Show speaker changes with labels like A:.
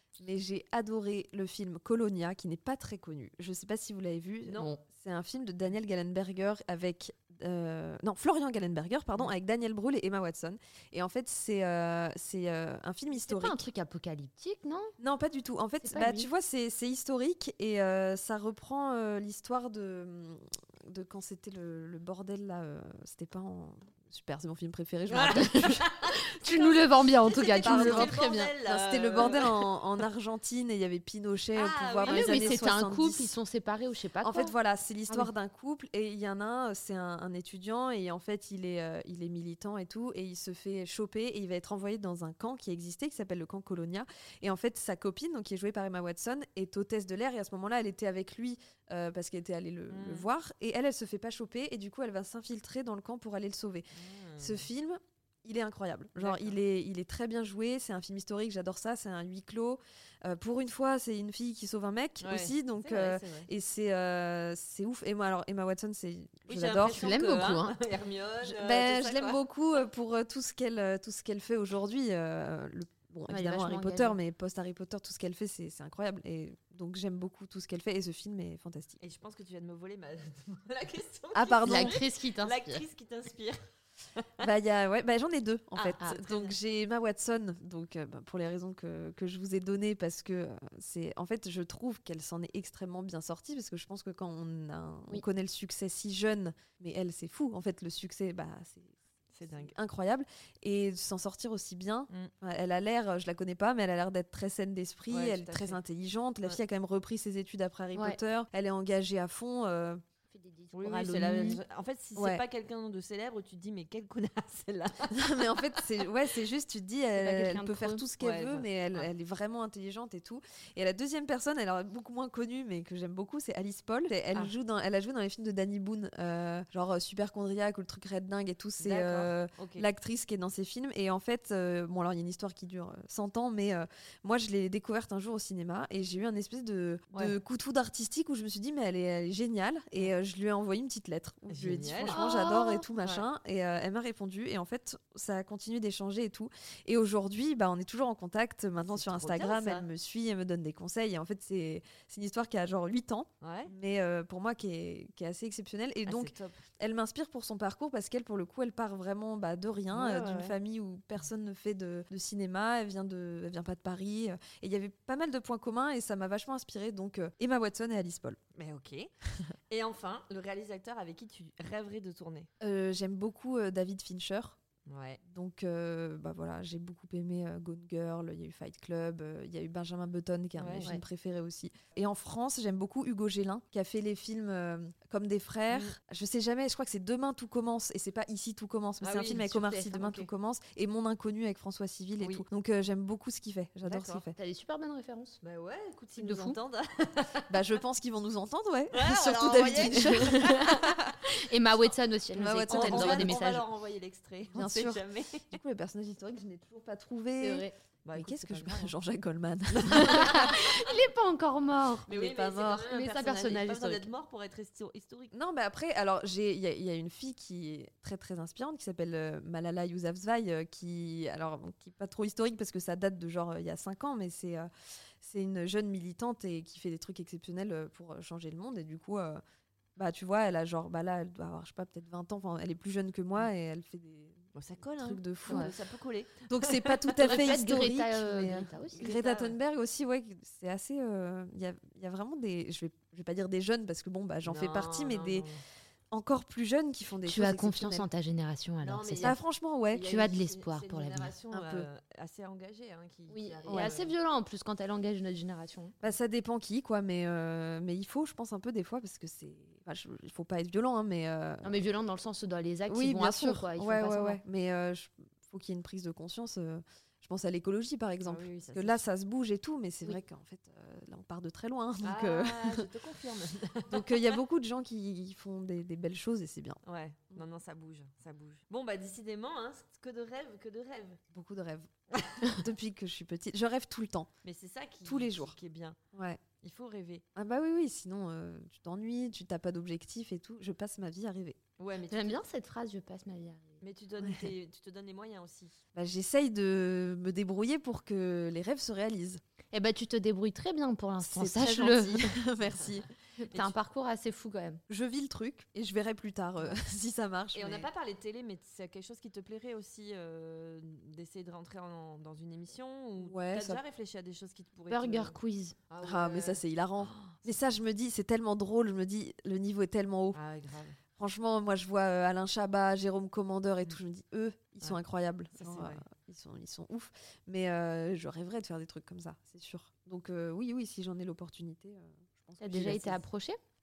A: Mais j'ai adoré le film Colonia, qui n'est pas très connu. Je sais pas si vous l'avez vu.
B: Non.
A: C'est un film de Daniel Gallenberger avec. euh, non, Florian Gallenberger, pardon, avec Daniel Brühl et Emma Watson. Et en fait, c'est euh, c'est euh, un film
B: C'est
A: historique.
B: pas un truc apocalyptique, non
A: Non, pas du tout. En fait,
B: C'est pas
A: bah,
B: lui.
A: tu vois, c'est c'est historique et euh, ça reprend euh, l'histoire de, de quand c'était le, le bordel là. euh, c'était pas en. Super, c'est mon film préféré, je me rappelle.
B: Tu nous le vends bien en tout cas, tu
A: par
B: nous le
A: le
B: vends très bien.
A: Enfin, c'était le bordel euh. en, en Argentine et il y avait Pinochet
C: Ah
A: au pouvoir
B: Ah
A: dans
B: oui,
A: les
B: oui,
A: années
B: c'était un
A: 70.
B: couple, ils sont séparés ou je sais pas
A: En
B: quoi.
A: fait, voilà, c'est l'histoire d'un couple et il y en a un, c'est un, un étudiant et en fait, il est, euh, il est militant et tout et il se fait choper et il va être envoyé dans un camp qui existait qui s'appelle le camp Colonia et en fait, sa copine, donc qui est jouée par Emma Watson, est hôtesse de l'air et à ce moment-là, elle était avec lui euh, parce qu'elle était allée le, le
C: Mm.
A: voir et elle, elle se fait pas choper et du coup, elle va s'infiltrer dans le camp pour aller le sauver.
C: Hmm.
A: Ce film, il est incroyable. Genre, il est, il est très bien joué. C'est un film historique, j'adore ça. C'est un huis clos. Euh, pour une fois, c'est une fille qui sauve un mec
C: Ouais.
A: aussi. Donc, euh, et c'est euh, c'est ouf. Et moi, alors, Emma Watson, c'est je l'adore.
C: j'adore.
B: Tu l'aimes beaucoup, hein.
C: Hermione.
A: Je,
C: euh,
A: ben,
C: tout ça,
A: je l'aime
C: quoi.
A: beaucoup euh, pour euh, tout ce qu'elle euh, tout ce qu'elle fait aujourd'hui. euh, le- Bon,
B: elle est
A: évidemment Harry
B: vachement
A: Potter,
B: engagée.
A: mais post Harry Potter, tout ce qu'elle fait, c'est c'est incroyable. Et donc j'aime beaucoup tout ce qu'elle fait. Et ce film est fantastique.
C: Et je pense que tu viens de me voler ma... la question.
A: Ah
C: qui-
A: pardon.
B: La crise qui t'inspire.
C: L'actrice qui t'inspire.
A: Bah, il y a- ouais, bah, j'en ai deux en
B: Ah,
A: fait.
B: ah,
A: donc j'ai Emma Watson, donc euh, bah, pour les raisons que, que je vous ai données, parce que euh, c'est en fait je trouve qu'elle s'en est extrêmement bien sortie, parce que je pense que quand on, a, un- on
B: Oui.
A: connaît le succès si jeune, mais elle c'est fou. En fait le succès, bah c'est
C: C'est dingue.
A: incroyable et s'en sortir aussi bien.
C: Mm.
A: Enfin, Elle a l'air, euh, je la connais pas, mais elle a l'air d'être très saine d'esprit,
C: Ouais,
A: elle est
C: tout à
A: très
C: fait.
A: intelligente. La
C: Ouais.
A: fille a quand même repris ses études après Harry
B: Ouais.
A: Potter. Elle est engagée à fond. euh,
B: Fait des discours
C: Oui,
B: à
C: oui, c'est la-
B: l'ONU.
C: En fait, si
A: Ouais.
C: c'est pas quelqu'un de célèbre, tu te dis, mais quelle connasse celle-là.
A: Non, mais en fait, c'est ouais, c'est juste, tu te dis, elle,
B: quelqu'un
A: elle
B: de
A: peut faire
B: creux.
A: tout ce qu'elle
C: Ouais,
A: veut,
C: ça-
A: mais elle,
C: ouais.
A: elle est vraiment intelligente et tout. Et la deuxième personne, elle est beaucoup moins connue, mais que j'aime beaucoup, c'est Alice Paul. Et Elle,
C: Ah.
A: joue dans, elle a joué dans les films de Danny Boone, euh, genre euh, Superchondriaque ou le truc Red Dingue et tout. C'est
C: D'accord.
A: euh,
C: Ok.
A: l'actrice qui est dans ces films. Et en fait, euh, bon, alors il y a une histoire qui dure euh, 100 ans, mais euh, moi, je l'ai découverte un jour au cinéma et j'ai eu un espèce de, de
C: Ouais.
A: coup de foudre artistique où je me suis dit, mais elle est, elle est géniale. Et euh, je lui ai envoyé une petite lettre où je lui ai dit,
C: Génial.
A: franchement,
B: Oh.
A: j'adore et tout, machin. Et euh, elle m'a répondu. Et en fait, ça a continué d'échanger et tout. Et aujourd'hui, bah, on est toujours en contact. Maintenant,
C: C'est
A: sur
C: trop bien,
A: Instagram,
C: ça.
A: elle me suit, elle me donne des conseils. Et en fait, c'est c'est une histoire qui a genre 8 ans,
C: Ouais.
A: mais euh, pour moi, qui est, qui est assez exceptionnelle. Et
C: Ah,
A: donc,
C: c'est top.
A: elle m'inspire pour son parcours parce qu'elle, pour le coup, elle part vraiment bah, de rien,
C: Ouais,
A: euh,
C: ouais,
A: d'une
C: ouais.
A: famille où personne ne fait de, de cinéma, elle vient, de, elle vient pas de Paris. euh, et il y avait pas mal de points communs et ça m'a vachement inspirée. Donc, euh, Emma Watson et Alice Paul.
C: Mais ok. Et enfin, le réalisateur avec qui tu rêverais de tourner.
A: Euh, J'aime beaucoup euh, David Fincher.
C: Ouais.
A: Donc euh, bah voilà, j'ai beaucoup aimé euh, Gone Girl, il y a eu Fight Club, euh, il y a eu Benjamin Button qui est un de
C: Ouais.
A: mes films
C: Ouais.
A: préférés aussi. Et en France, j'aime beaucoup Hugo Gélin qui a fait les films euh, Comme des frères. Je sais jamais, je crois que c'est Demain tout commence et c'est pas Ici tout commence, mais
C: Mm. Ah
A: c'est un
C: oui,
A: film avec
C: sur
A: Omar
C: TF1,
A: Sy, Demain
C: ok.
A: tout commence et Mon inconnu avec François Civil et
C: Oui.
A: tout. Donc euh, j'aime beaucoup ce qu'il fait, j'adore ce qu'il
C: D'accord.
A: fait.
B: T'as des super bonnes références.
C: Bah ouais, écoute, s'ils
B: Film de
C: nous
B: fou.
C: entendent.
A: bah je pense qu'ils vont nous entendre, ouais.
C: Ouais, on va
A: Surtout
C: leur envoyer.
A: David Fincher.
B: Et ma Wetson aussi, elle nous
A: Ma
B: écoute,
A: Watson,
B: elle nous
A: on
B: envoie
A: va-
B: des
C: on va
B: messages.
C: leur envoyer l'extrait.
A: Bien
C: on sait
A: sûr.
C: jamais.
A: du coup, le personnage historique, je n'ai toujours pas
B: C'est
A: trouvé.
B: vrai.
C: Bah,
A: mais
C: écoute,
A: qu'est-ce
C: c'est
A: que
C: pas
A: je
C: grave, hein.
A: mange Jean-Jacques Goldman
B: Il est pas encore mort.
C: Mais
A: Il
C: oui,
A: est
C: mais
A: pas
C: c'est quand
A: mort.
C: même un
B: Mais ça, personnage
C: personnage. Il a pas besoin
B: historique.
C: d'être mort pour être histo- historique.
A: Non, mais après, alors j'ai, il y, a- il y a une fille qui est très très inspirante qui s'appelle euh, Malala Yousafzai, euh, qui, alors bon, qui est pas trop historique parce que ça date de genre euh, il y a 5 ans, mais c'est euh, c'est une jeune militante et qui fait des trucs exceptionnels euh, pour changer le monde et du coup. euh, bah tu vois elle a genre bah là elle doit avoir je sais pas peut-être 20 ans enfin elle est plus jeune que moi et elle fait des
C: Bon, ça colle, hein.
A: trucs de fou
C: Ouais, Ça peut coller.
A: donc c'est pas tout à fait
B: Faites
A: historique
B: Greta, euh,
A: mais, euh,
B: Greta aussi.
A: Greta
C: ouais.
A: Thunberg aussi, ouais, c'est assez. euh, Il y, a, il y a vraiment des. Je vais, je vais pas dire des jeunes parce que bon, bah, j'en fais
C: Non,
A: partie, mais
C: non,
A: des
C: non.
A: encore plus jeunes qui font des
B: Tu
A: choses.
B: as confiance en
A: exceptionnelles.
B: ta génération alors,
C: Non,
B: c'est
C: mais
B: ça
A: Ah, franchement, ouais.
C: Il y a
B: Tu
C: une-
B: as de
C: c'est-
B: l'espoir
C: c'est
B: pour
C: une
B: l'avenir.
C: génération,
A: Un
C: euh, assez engagée, hein, qui,
B: Oui,
C: qui arrive,
B: et
C: euh,
B: assez violent en plus quand elle engage notre génération.
A: Bah, ça dépend qui, quoi, mais, euh, mais il faut, je pense, un peu des fois parce que c'est. enfin, je- il faut pas être violent, hein, mais. euh,
B: Non mais violent dans le sens dans les actes, ils vont à fond, quoi. Ils font
A: ouais,
B: pas
A: ouais,
B: semblant.
A: ouais. Mais il faut qu'il y ait une prise de conscience. euh, je pense à l'écologie, par
C: ah
A: exemple.
C: oui, oui, ça,
A: Parce
C: c'est
A: que là, ça se bouge et tout, mais c'est
B: Oui.
A: vrai qu'en fait, euh, là, on part de très loin.
C: sûr.
A: Donc,
C: Ah,
A: euh,
C: je te confirme.
A: donc, euh, il y a beaucoup de gens qui font des, des belles choses et c'est bien.
C: ouais, non, non, ça bouge, ça bouge. Bon, bah, décidément, hein, c'est que de rêves, que de rêves.
A: Beaucoup de rêves. Depuis que je suis petite, je rêve tout le temps.
C: Mais c'est ça qui,
A: Tous les
C: qui-
A: jours.
C: qui est bien.
A: Ouais.
C: Il faut rêver.
A: Ah bah oui oui, sinon euh, tu t'ennuies, tu t'as pas d'objectif et tout. Je passe ma vie à rêver.
C: Ouais, mais tu,
B: J'aime bien cette phrase, je passe ma vie. à-
C: mais tu, donnes
A: Ouais.
C: tes- tu te donnes les moyens aussi.
A: Bah, j'essaye de me débrouiller pour que les rêves se réalisent.
B: Eh ben tu te débrouilles très bien pour l'instant,
A: C'est très
B: sache-le.
A: gentil. Merci.
C: Et
B: T'as un
C: tu-
B: parcours assez fou quand même.
A: Je vis le truc et je verrai plus tard euh, si ça marche.
C: Et on n'a
A: mais-
C: pas parlé de télé, mais c'est quelque chose qui te plairait aussi euh, d'essayer de rentrer en- dans une émission ou
A: Ouais,
C: t'as
A: ça-
C: déjà réfléchi à des choses qui te pourraient. te-
B: Burger quiz.
C: Ah,
A: Ah mais ça
C: ouais.
A: c'est hilarant.
C: Oh,
A: Mais ça je me dis c'est tellement drôle, je me dis le niveau est tellement haut.
C: Ah, grave.
A: Franchement moi je vois euh, Alain Chabat, Jérôme Commandeur et tout, je me dis eux ils sont
C: Mm. Ouais.
A: incroyables.
C: Ça, c'est
A: Genre,
C: vrai.
A: euh, ils sont ils sont ouf. Mais euh, je rêverais de faire des trucs comme ça, c'est sûr. Donc euh, oui oui si j'en ai l'opportunité. euh, je pense
B: T'as
A: que
B: déjà
A: j'y vais.
B: été approché